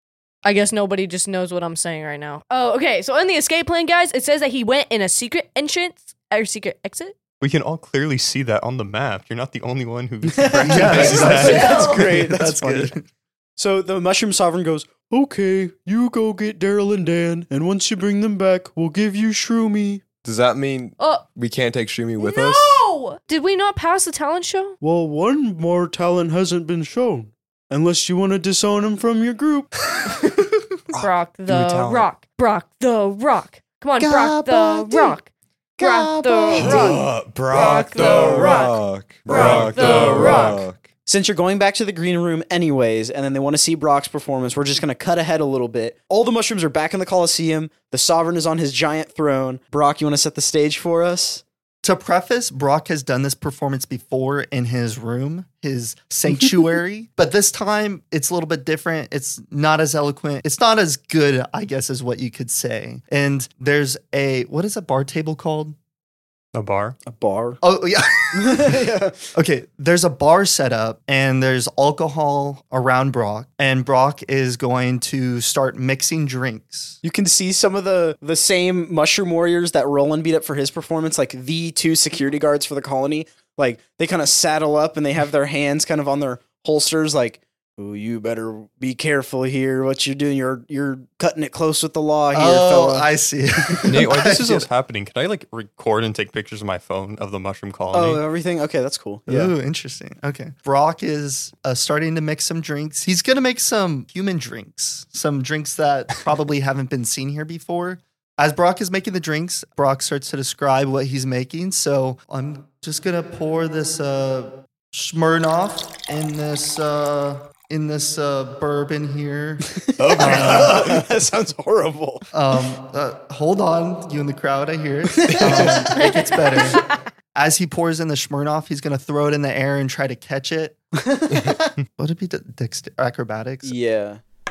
I guess nobody just knows what I'm saying right now. Oh, okay. So in the escape plan, guys, it says that he went in a secret entrance or secret exit. We can all clearly see that on the map. You're not the only one who. Yes, recognizes that's, that. that's great. That's That's, funny. good. So the mushroom sovereign goes, Okay, you go get Daryl and Dan, and once you bring them back, we'll give you Shroomy. Does that mean Oh we can't take Shroomy with no! us? Did we not pass the talent show? Well, one more talent hasn't been shown. Unless you want to disown him from your group. Brock the talent. Rock. Brock the Rock. Come on, Brock the Rock. Brock the Rock. Brock, Brock the Rock. Brock the Rock. Since you're going back to the green room anyways, and then they want to see Brock's performance, we're just going to cut ahead a little bit. All the mushrooms are back in the Coliseum. The Sovereign is on his giant throne. Brock, you want to set the stage for us? To preface, Brock has done this performance before in his room, his sanctuary, but this time it's a little bit different. It's not as eloquent. It's not as good, I guess, is what you could say. And there's a, what is a bar table called? A bar. A bar. Oh, yeah. Okay, there's a bar set up and there's alcohol around Brock, and Brock is going to start mixing drinks. You can see some of the the same mushroom warriors that Roland beat up for his performance, like the two security guards for the colony. Like they kind of saddle up and they have their hands kind of on their holsters, like, "Oh, you better be careful here. What you're doing, you're you're cutting it close with the law here, oh, fella." I see. Nate, while this I is get what's happening, can I like record and take pictures of my phone of the mushroom colony? oh, everything. Okay, that's cool. it. Ooh, interesting. Okay. Brock is uh, starting to mix some drinks. He's going to make some human drinks, some drinks that probably haven't been seen here before. As Brock is making the drinks, Brock starts to describe what he's making. So I'm just going to pour this uh, Smirnoff in this. Uh, in this uh, bourbon here, that sounds horrible. Um, uh, hold on, you in the crowd, I hear it. Um, it gets better. As he pours in the Smirnoff, he's going to throw it in the air and try to catch it. what would be de- dext- acrobatics? Yeah.